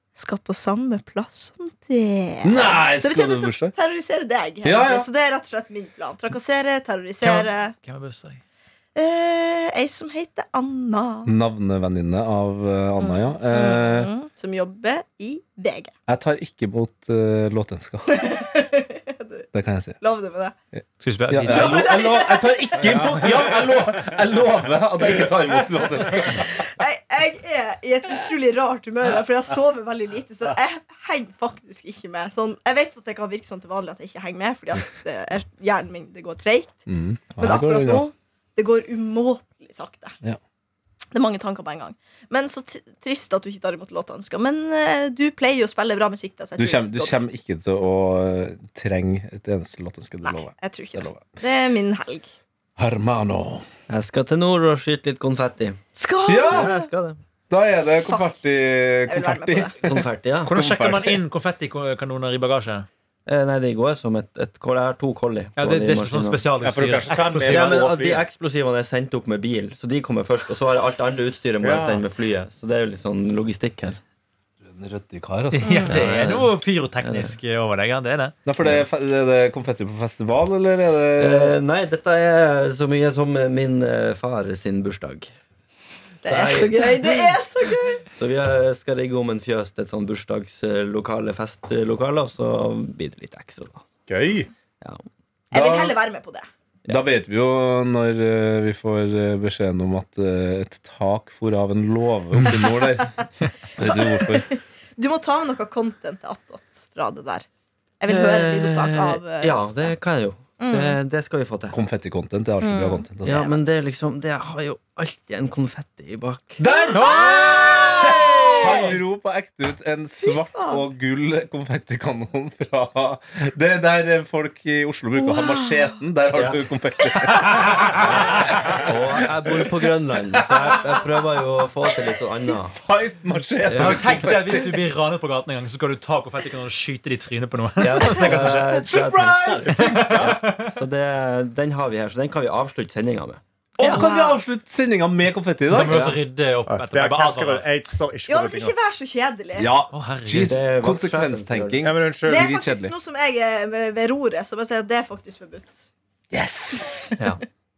Skal på samme plass som det. Nei, Så skal det betyr at du jeg skal bursdag? terrorisere deg. helt Ja, ja. enkelt. Så det er rett og slett min plan. Trakassere, terrorisere. Hvem er bursdag? Eh, ei som heter Anna. Navnevenninne av eh, Anna, ja. Eh, Mm, som jobber i VG. Jeg tar ikke imot eh, låtønsker. Det kan jeg si. Lov det med det. Skal Ja, vi spørre jeg, DJ? lo, jeg, lo, jeg tar ikke imot ja, jeg, lo, jeg lover at jeg ikke tar imot låtønsker. Jeg, jeg er i et utrolig rart humør, i dag, for jeg sover veldig lite. Så jeg henger faktisk ikke med. Sånn, jeg vet at det kan virke sånn til vanlig at jeg ikke henger med, fordi at det er, hjernen min det går treigt. Mm. Men akkurat nå det går umåtelig sakte. Ja. Det er mange tanker på en gang. Men så t trist at du ikke tar imot låta ønska. Men eh, du pleier jo å spille bra musikk. Da, så jeg Du tror- kommer, du kommer ikke til å eh, trenge et eneste låtønske, det Nei, lover jeg. jeg tror ikke Det det. lover jeg. Det er min helg. Hermano. Jeg skal til nord og skyte litt konfetti. Skal Ja, Ja! jeg skal det. Da er det konferti. Jeg vil være med på det. Konfetti, ja. Hvordan sjekker man inn konfettikanoner i bagasje? Eh, Nei, det går som et, et koll. Jeg har to kolli. Ja, det, det er ikke sånn Ja, for du spesialutstyr. kan ikke ta den med. Ja, eksplosiv. men og at De flyet. eksplosivene er sendt opp med bil, så de kommer først. Og så har jeg alt andre utstyret må jeg Ja. sende med flyet. Så det er jo litt sånn logistikk her. En ryddig kar, altså. Ja, det er noe pyroteknisk over deg. Ja, det er det. Nei, for det er, fe- er det konfetti på festival, eller er det Eh, nei, dette er så mye som eh, min eh, far sin bursdag. Det er så gøy! Det er så gøy! Så vi eh, skal rigge om en fjøs til et sånn bursdagslokale, festlokale, og så blir det litt ekstra, da. Gøy. Ja. Jeg vil Da- heller være med på det. Da vet vi jo når eh, vi får eh, beskjeden om at eh, et tak for av en låve oppe i nord der. Vet du hvorfor? Du må ta med noe content til attåt fra det der. Jeg vil høre lydopptak av Eh, Ja, det kan jeg jo. Det, det skal vi få til. Konfetti-content er alltid bra content. Altså. Mm. Ja, men det er liksom Det har jo alltid en konfetti bak. Der! Han dro på ekte ut en svart faen. og gull konfettikanon fra Det er der folk i Oslo bruker å ha macheten. Der har Ja. du konfetti. Og jeg bor på Grønland, så jeg, jeg prøver jo å få til litt sånn annet. Fight machete. Jeg har tenkt det at Hvis du blir ranet på gaten en gang, så skal du ta konfettikanoner og skyte det i trynet på noen. Ja, så jeg- så jeg tenkte- Surprise! Ja, så det, den har vi her, så den kan vi avslutte sendinga med. Og kan vi avslutte sendinga med konfetti i Da dag? må vi også rydde opp Det etterpå. er Jeg bare kanskje, advarer. jeg står ikke på Johannes, det ikke tinget. vær så kjedelig. Ja. Å, herregud. Jeez. Det er Konsekvenstenking. Ja, men unnskyld. Det er Litt faktisk kjedelig. nå som jeg er ved ved roret, så bare sier jeg at det er faktisk forbudt. Yes! Ja.